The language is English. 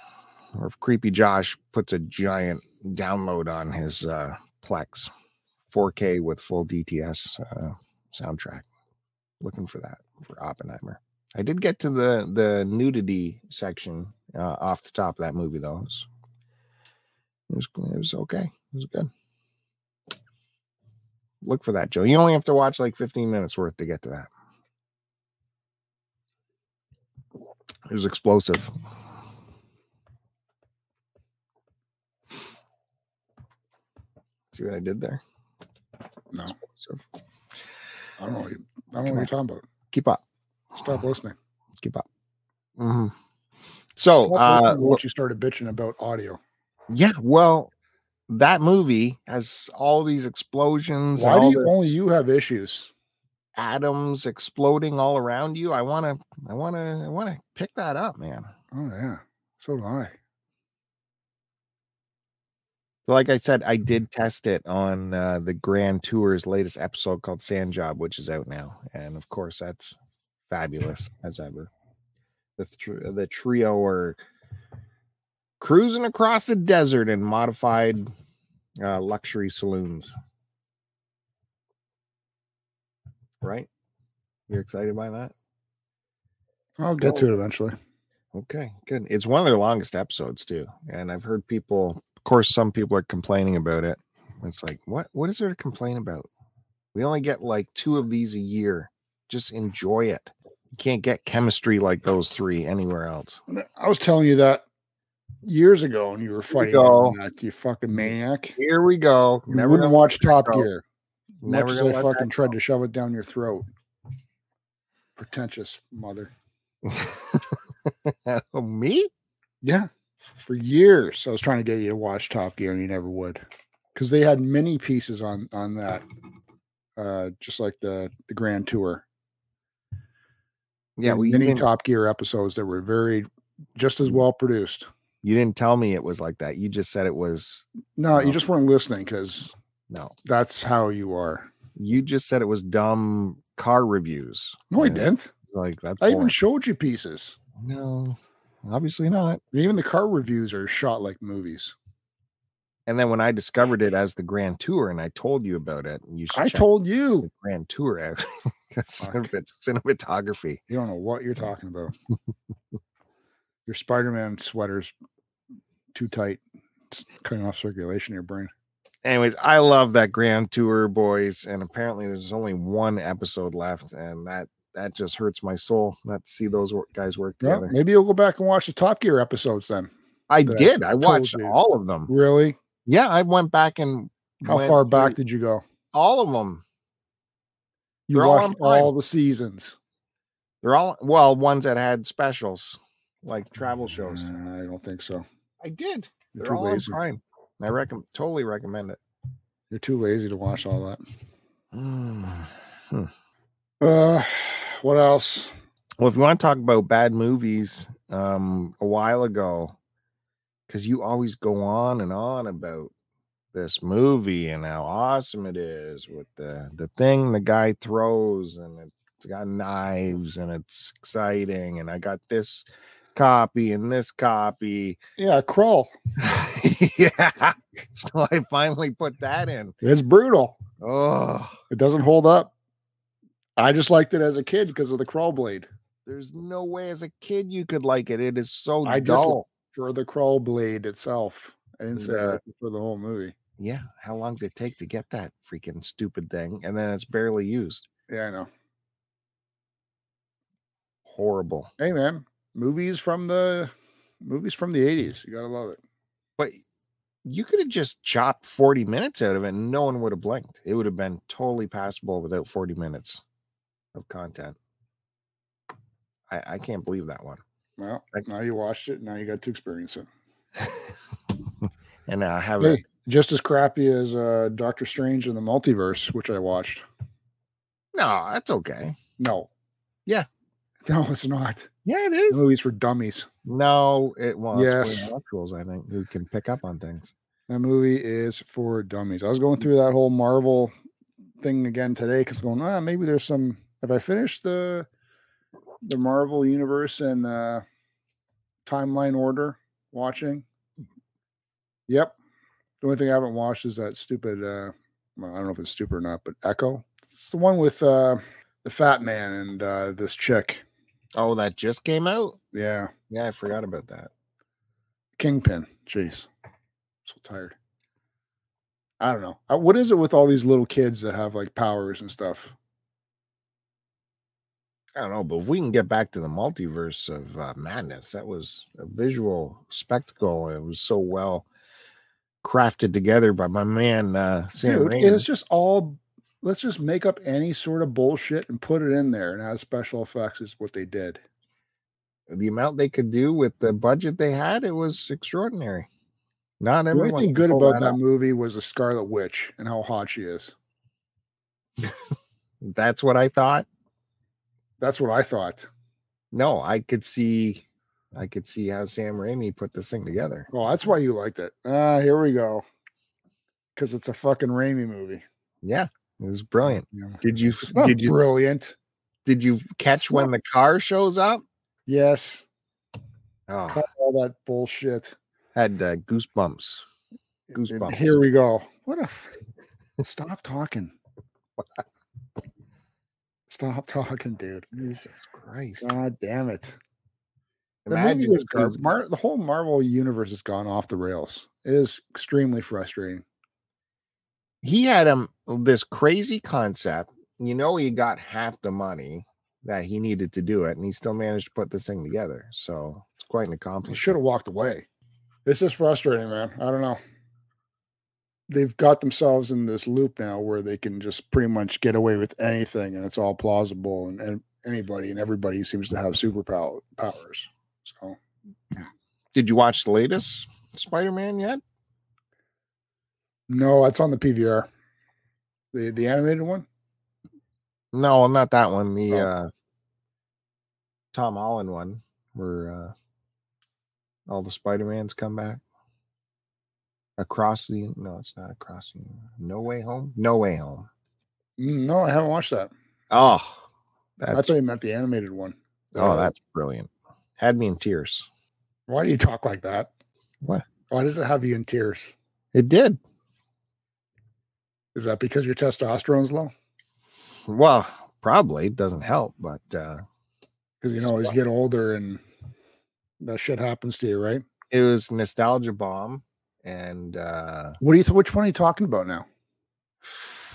or if creepy josh puts a giant download on his uh plex 4k with full dts uh soundtrack looking for that for oppenheimer i did get to the the nudity section uh off the top of that movie though it was it was, it was okay it was good Look for that, Joe. You only have to watch like 15 minutes worth to get to that. It was explosive. See what I did there? No. Explosive. I don't know. What you, I don't know what you're talking about. Keep up. Stop listening. Keep up. Mhm. So, Stop uh, listening to what you started bitching about audio. Yeah, well, that movie has all these explosions, and Why do all you, the only you have issues? atoms exploding all around you. I want to, I want to, I want to pick that up, man. Oh yeah. So do I. Like I said, I did test it on uh, the Grand Tour's latest episode called Sand Job, which is out now, and of course that's fabulous as ever. The tr- the trio are cruising across the desert in modified uh, luxury saloons. Right? You're excited by that? I'll get to it eventually. Okay, good. It's one of their longest episodes too, and I've heard people. Of course, some people are complaining about it. It's like, what? What is there to complain about? We only get like two of these a year. Just enjoy it. You can't get chemistry like those three anywhere else. I was telling you that years ago, and you were fighting me go. on that. You fucking maniac. Here we go. You Never wouldn't gonna, watch Top go. Gear. never much as gonna I let that fucking tried to shove it down your throat. Pretentious mother. go. Oh, Me? Yeah. For years, I was trying to get you to watch Top Gear, and you never would, because they had many pieces on on that, uh, just like the the Grand Tour. Yeah. They had Well, you many didn't, Mm. Top Gear episodes that were very, just as well produced. you didn't tell me it was like that. You just said it was. No, No. you just weren't listening because No, that's how you are. you just said it was dumb car reviews. No, I And it's didn't. Like that's. I even boring. showed you pieces. No, obviously not. Even the car reviews are shot like movies. And then when I discovered it as the Grand Tour, and I told you about it, you should I check told you. the Grand Tour out because Fuck. of its cinematography. You don't know what you're talking about. Your Spider-Man sweater's too tight. It's cutting off circulation in your brain. Anyways, I love that Grand Tour, boys, and apparently there's only one episode left, and that that just hurts my soul not to see those wor- guys work Yeah, together. maybe you'll go back and watch the Top Gear episodes then. I that did. I watched you. all of them. Really? Yeah, I went back and How went far back through did you go? All of them. You They're all watched on Prime. all the seasons. They're all well ones that had specials, like travel shows. Uh, I don't think so. I did. You're They're too all on lazy. Prime. I recommend totally recommend it. You're too lazy to watch all that. Hmm. Uh, what else? Well, if you want to talk about bad movies, um, a while ago, because you always go on and on about this movie and how awesome it is with the the thing the guy throws and it's got knives and it's exciting and I got this copy and this copy. Yeah, crawl. yeah. So I finally put that in. It's brutal. Oh, It doesn't hold up. I just liked it as a kid because of the crawl blade. There's no way as a kid you could like it. It is so I just dull. for the crawl blade itself. I didn't say I Yeah. liked it for the whole movie. yeah. How long does it take to get that freaking stupid thing? And then it's barely used. Yeah, I know. Horrible. Hey, man, movies from the movies from the eighties. You gotta love it. But you could have just chopped 40 minutes out of it and no one would have blinked. It would have been totally passable without 40 minutes of content. I, I can't believe that one. Well, Like- now you watched it. Now you got to experience it. and I have it. Hey, just as crappy as uh, Doctor Strange in the Multiverse, which I watched. No, that's okay. No. Yeah. No, it's not. Yeah, it The is. movie's for dummies. No, it well, it's Yes. for intellectuals, I think, who can pick up on things. That movie is for dummies. I was going through that whole Marvel thing again today because going, ah, maybe there's some. Have I finished the the Marvel universe and uh, timeline order watching? Yep. The only thing I haven't watched is that stupid. Uh, well, I don't know if it's stupid or not, but Echo. It's the one with uh, the fat man and uh, this chick. Oh, that just came out? Yeah, Yeah, I forgot about that. Kingpin. Jeez, so tired. I don't know. Uh, What is it with all these little kids that have like powers and stuff? I don't know, but if we can get back to the multiverse of uh, madness, that was a visual spectacle. It was so well crafted together by my man uh, Sam Dude, Raimi. it's just all. Let's just make up any sort of bullshit and put it in there and add special effects is what they did. The amount they could do with the budget they had, it was extraordinary. Not The everyone. only thing could good pull about that, off. movie was the Scarlet Witch and how hot she is. That's what I thought. That's what I thought. No, I could see, I could see how Sam Raimi put this thing together. Well, Oh, that's why you liked it. Ah, here we go. Because it's a fucking Raimi movie. Yeah, it was brilliant. You know, Did you? It's not Did you? brilliant. Did you catch when the car shows up? Yes. Oh, Cut all that bullshit. had uh, goosebumps. And Goosebumps. Here we go. What a f- stop talking. Stop talking, dude. Jesus Christ! God damn it. The movie Imagine was if garbage. these- Mar- the whole Marvel universe has gone off the rails. It is extremely frustrating. he had um this crazy concept. You know, he got half the money that he needed to do it, and he still managed to put this thing together. So it's quite an He accomplishment. should have walked away. It's just frustrating, man. I don't know. They've got themselves in this loop now where they can just pretty much get away with anything and it's all plausible and, and anybody and everybody seems to have superpower powers. So Did you watch the latest Spider-Man yet? no, it's on the PVR. The the animated one? No, not that one. The Oh. uh, Tom Holland one, where uh, all the Spider-Mans come back across the. No, it's not across the. No way home. No way home. Mm, No, I haven't watched that. Oh, that's I thought you meant the animated one. Oh, that's brilliant. Had me in tears. why do you talk like that? What? Why does it have you in tears? It did. Is that because your testosterone's low? Well, probably it doesn't help, but uh Because you Just know, as you why- get older and that shit happens to you, right? it was nostalgia bomb and uh What do you? Which one are you talking about now?